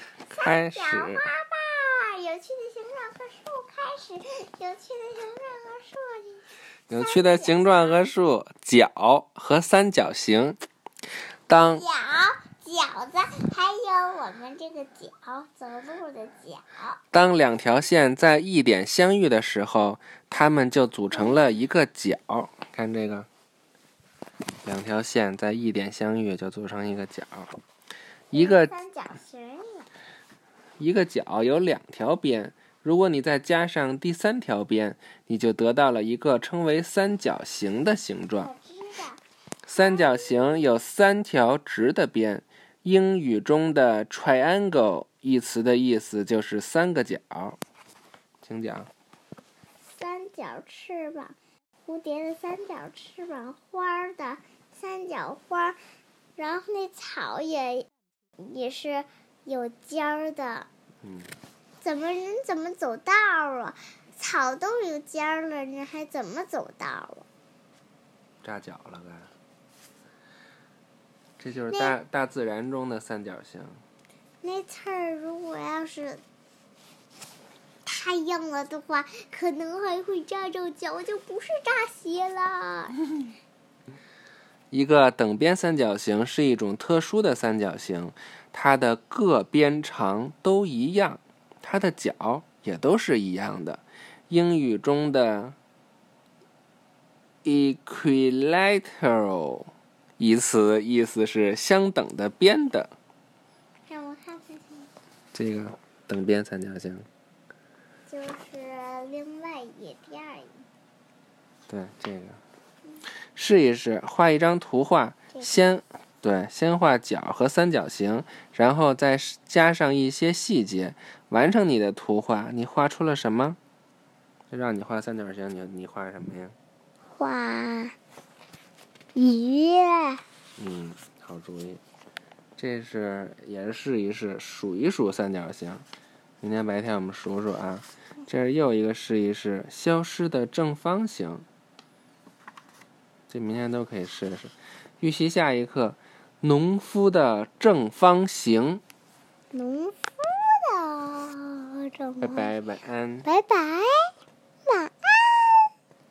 开始。小花吧，有趣的形状和树。开始，有趣的形状和树。有趣的形状和树，角和三角形。当角饺子，还有我们这个脚走路的脚。当两条线在一点相遇的时候，它们就组成了一个角。看这个。两条线在一点相遇，就组成一个角。一个三角形。一个角有两条边，如果你再加上第三条边，你就得到了一个称为三角形的形状。三角形有三条直的边。英语中的 “triangle” 一词的意思就是三个角。请讲。三角翅膀。蝴蝶的三角翅膀，花的三角花，然后那草也也是有尖儿的。嗯。怎么人怎么走道啊？草都有尖儿了，人还怎么走道啊？扎脚了该。这就是大大自然中的三角形。那刺儿如果要是。太硬了的话，可能还会扎着脚，就不是扎鞋了。一个等边三角形是一种特殊的三角形，它的各边长都一样，它的角也都是一样的。英语中的 “equilateral” 一词意思是相等的边的。让我看看。这个等边三角形。就是另外一边儿。对，这个试一试，画一张图画，先对，先画角和三角形，然后再加上一些细节，完成你的图画。你画出了什么？让你画三角形，你你画什么呀？画鱼。嗯，好主意。这是也是试一试，数一数三角形。明天白天我们数数啊。这是又一个试一试消失的正方形，这明天都可以试试。预习下一课，农夫的正方形。农夫的正方。拜拜，晚安。拜拜。